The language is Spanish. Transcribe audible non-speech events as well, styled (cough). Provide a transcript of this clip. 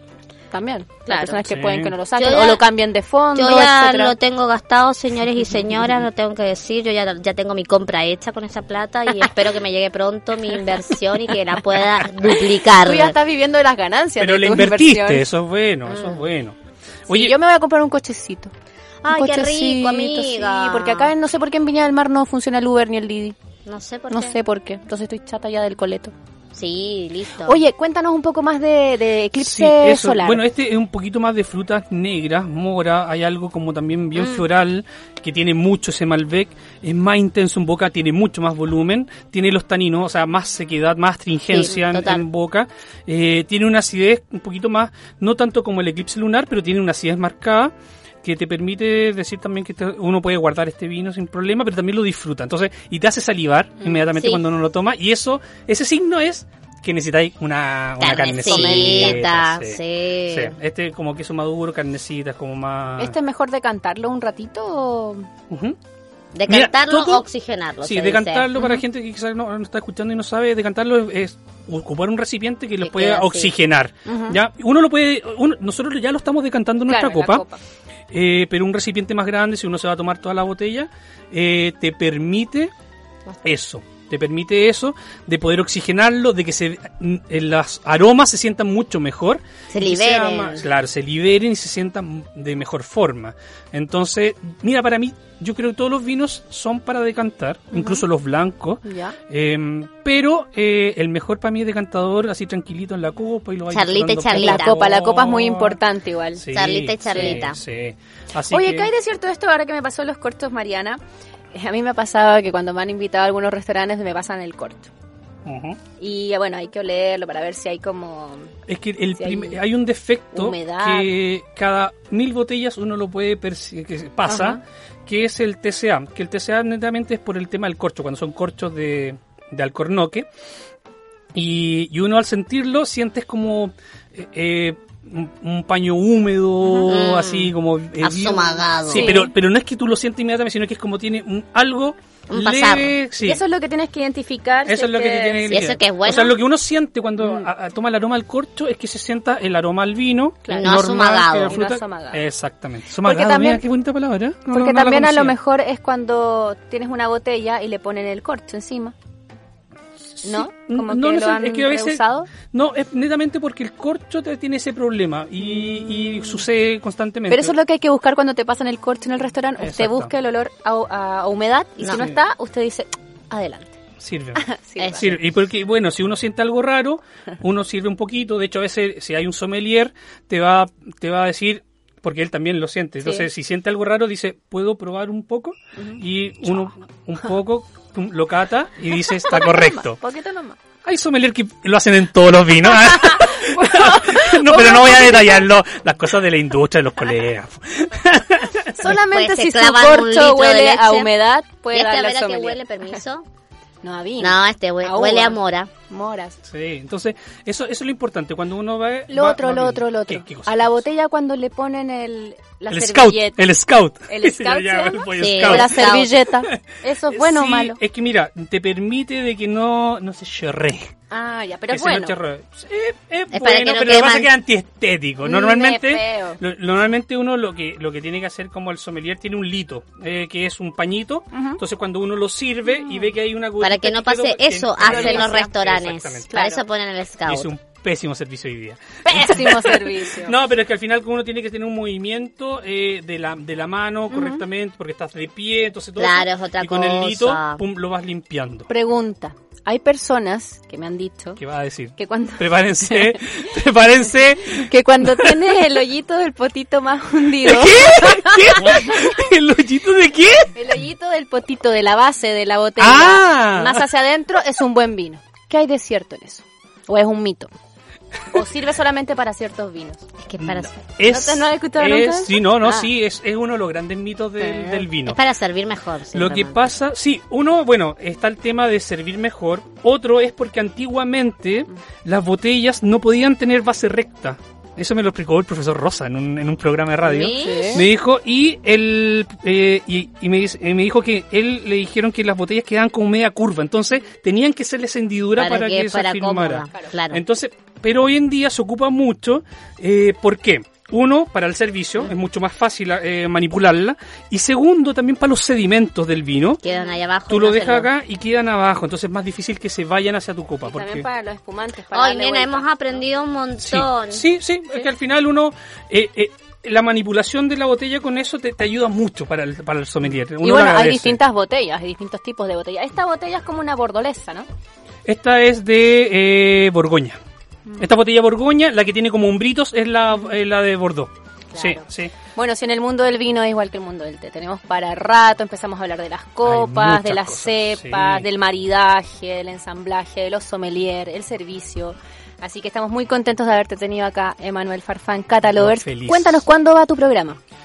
También. Las Claro. personas que Sí. pueden que no lo saquen Yo o ya- lo cambien de fondo, Yo ya etcétera. lo tengo gastado, señores y señoras, lo tengo que decir. Yo ya, ya tengo mi compra hecha con esa plata (laughs) y espero que me llegue pronto mi inversión y que la pueda duplicar. Tú ya estás viviendo de las ganancias. Pero de le tu invertiste, inversión. eso es bueno, eso es bueno. Oye, yo me voy a comprar un cochecito. Ay, Un qué rico, cochecito, amiga. Sí, porque acá en- no sé por qué en Viña del Mar no funciona el Uber ni el Didi. No sé por No qué. sé por qué. Entonces estoy chata ya del coleto. Sí, listo. Oye, cuéntanos un poco más de, de Sí, eclipse eso. solar. Bueno, este es un poquito más de frutas negras, mora, hay algo como también bien Mm. floral, que tiene mucho ese Malbec, es más intenso en boca, tiene mucho más volumen, tiene los taninos, o sea, más sequedad, más astringencia en- en, total. boca, eh, tiene una acidez un poquito más, no tanto como el eclipse lunar, pero tiene una acidez marcada que te permite decir también que este- uno puede guardar este vino sin problema, pero también lo disfruta. Entonces, y te hace salivar Mm, inmediatamente sí. cuando uno lo toma, y eso, ese signo es que necesitáis una, una Carnecita, carnecita, sí. sí. Sí, este como queso maduro, carnecitas, como más... ¿Este es mejor de cantarlo un ratito o...? Ujú. Mira, Decantarlo, todo- oxigenarlo. Sí, se dice. decantarlo para gente que quizás no, no está escuchando y no sabe, decantarlo es, es ocupar un recipiente que lo Que pueda queda así. oxigenar. Ujú. ¿ya? Uno lo puede, uno- nosotros ya lo estamos decantando en nuestra Claro, en copa, la eh, pero un recipiente más grande, si uno se va a tomar toda la botella, eh, te permite eso. Te permite eso, de poder oxigenarlo, de que se, n- eh, los aromas se sientan mucho mejor. Se y que sea liberen. más- claro, se liberen y se sientan de mejor forma. Entonces, mira, para mí, yo creo que todos los vinos son para decantar, incluso los blancos. Ya. Eh, pero eh, el mejor para mí es decantador, así tranquilito en la copa y lo vais Charlita y disfrutando charlita. por La copa, la copa es muy favor. importante igual. Oh. Sí, Charlita y charlita. sí, sí. Así Oye, que- ¿qué hay de cierto de esto ahora que me pasó los cortos, Mariana? Eh, A mí me ha pasado que cuando me han invitado a algunos restaurantes me pasan el corto. Ujú. Y eh, bueno, hay que olerlo para ver si hay como... Es que el Si hay prim- hay, un defecto humedad. que cada mil botellas uno lo puede perci- que pasa, Ajá. que es el TCA. Que el TCA netamente es por el tema del corcho, cuando son corchos de, de alcornoque. Y, y uno al sentirlo sientes como eh, eh, un, un paño húmedo, Ajá. así como... eh, bien- Azumagado. Sí, Sí. Pero, pero no es que tú lo sientes inmediatamente, sino que es como tiene un, algo Un pasar. leve. sí. Y eso es lo que tienes que identificar. si Eso es lo que, te tiene si que eso que es bueno. O sea, lo que uno siente cuando Mm. a- a- toma el aroma al corcho es que se sienta el aroma al vino. Claro. No asomagado. que la Y no fruta- asomagado. Exactamente. Asomagado, mira, también- qué bonita palabra. ¿eh? No, no, Porque no la también a lo conocía. mejor es cuando tienes una botella y le ponen el corcho encima. ¿No? Sí, Como no, que no lo sé, han es que a veces- rehusado. No, es netamente porque el corcho te- tiene ese problema y, y sucede constantemente. Pero eso es lo que hay que buscar cuando te pasan el corcho en el restaurante. Usted Exacto. busca el olor a, a humedad y si No. no está, usted dice, adelante. (laughs) Sirve. Eh, Sirva. Sirve. Y porque, bueno, si uno siente algo raro, uno sirve un poquito. De hecho, a veces, si hay un sommelier, te va, te va a decir, porque él también lo siente. Entonces, si siente algo raro, dice, ¿puedo probar un poco? Y uno, un (laughs) poco, pum, lo cata y dice, está correcto. Poquito (laughs) nomás. Hay sommelier que lo hacen en todos los vinos. ¿eh? (laughs) (laughs) no, pero no voy a detallarlo. Las cosas de la industria, de (laughs) los colegas. Solamente Después se si su clavan un litro corcho de huele a leche. humedad, ¿Y puede este a darle ver a qué sommelier. (laughs) huele, permiso? No, a vino. No, este hue- A huele uva. a mora. Moras. Sí, entonces, eso, eso es lo importante. Cuando uno va. Lo va- otro, va lo bien. otro, lo otro. ¿Qué- qué cosa? A la botella cuando le ponen el, La el scout, servilleta. el scout. (laughs) El scout. Eh, Se llama el Boy Sí, Scout. la (laughs) servilleta. Eso es bueno o Sí, malo. Es que mira, te permite de que no, no se chorre. Ah, ya, pero es Ese no bueno. chorree. es Es bueno, pero lo que pasa es que es antiestético. Mm, Normalmente, es feo. lo- normalmente uno lo que, lo que tiene que hacer como el sommelier tiene un lito, eh, que es un pañito. Entonces cuando uno lo sirve y ve que hay una Para que no pase eso, hacen los restaurantes. Exactamente. Para eso ponen el scout. Es un pésimo servicio hoy día. (laughs) Pésimo servicio. No, pero es que al final uno tiene que tener un movimiento eh, de, la, de la mano correctamente, porque estás de pie, entonces todo Claro, eso, es otra y con el hito, cosa. pum, lo vas limpiando. Pregunta. Hay personas que me han dicho ¿Qué vas a decir? que cuando Prepárense, (laughs) prepárense. que cuando tienes el hoyito del potito más hundido, (laughs) ¿El hoyito de qué? el hoyito del potito de la base de la botella Ah. más hacia adentro es un buen vino. ¿Qué hay de cierto en eso? ¿O es un mito? ¿O sirve solamente para ciertos vinos? Es que para- Es, ¿No te- no has escuchado es- nunca? Sí, no, no, Ah. sí, es, es uno de los grandes mitos del, del vino. Es para servir mejor. Lo que pasa, sí, uno, bueno, está el tema de servir mejor. Otro es porque antiguamente Mm. las botellas no podían tener base recta. Eso me lo explicó el profesor Rosa en un, en un programa de radio. Sí. Me dijo, y él, eh, y, y me, dice- eh, me dijo que él le dijeron que las botellas quedaban con media curva. Entonces tenían que hacerles hendidura para, Para que que, se fuera afirmara. cómoda, claro. Entonces, pero hoy en día se ocupa mucho. Eh, ¿Por qué? Uno, para el servicio, es mucho más fácil eh, manipularla. Y segundo, también para los sedimentos del vino. Quedan ahí abajo. Tú lo no se dejas acá y quedan abajo, entonces es más difícil que se vayan hacia tu copa. Porque... También para los espumantes. Para Ay, darle nena, vuelta. hemos aprendido un Sí, montón. sí, sí, es que al final uno... eh, eh, la manipulación de la botella con eso te, te ayuda mucho para el, para el sommelier. Uno y lo bueno, hay agradece. distintas botellas, hay distintos tipos de botellas. Esta botella es como una bordolesa, ¿no? Esta es de eh, Borgoña. Mm. Esta botella Borgoña, la que tiene como umbritos, es la, eh, la de Bordeaux. Sí, sí. Bueno, si en el mundo del vino es igual que el mundo del té, tenemos para rato, empezamos a hablar de las copas, muchas de las cosas, cepas, sí. del maridaje, del ensamblaje, de los sommelier, el servicio. Así que estamos muy contentos de haberte tenido acá, Emanuel Farfán, Catalogers. Feliz. Cuéntanos cuándo va tu programa.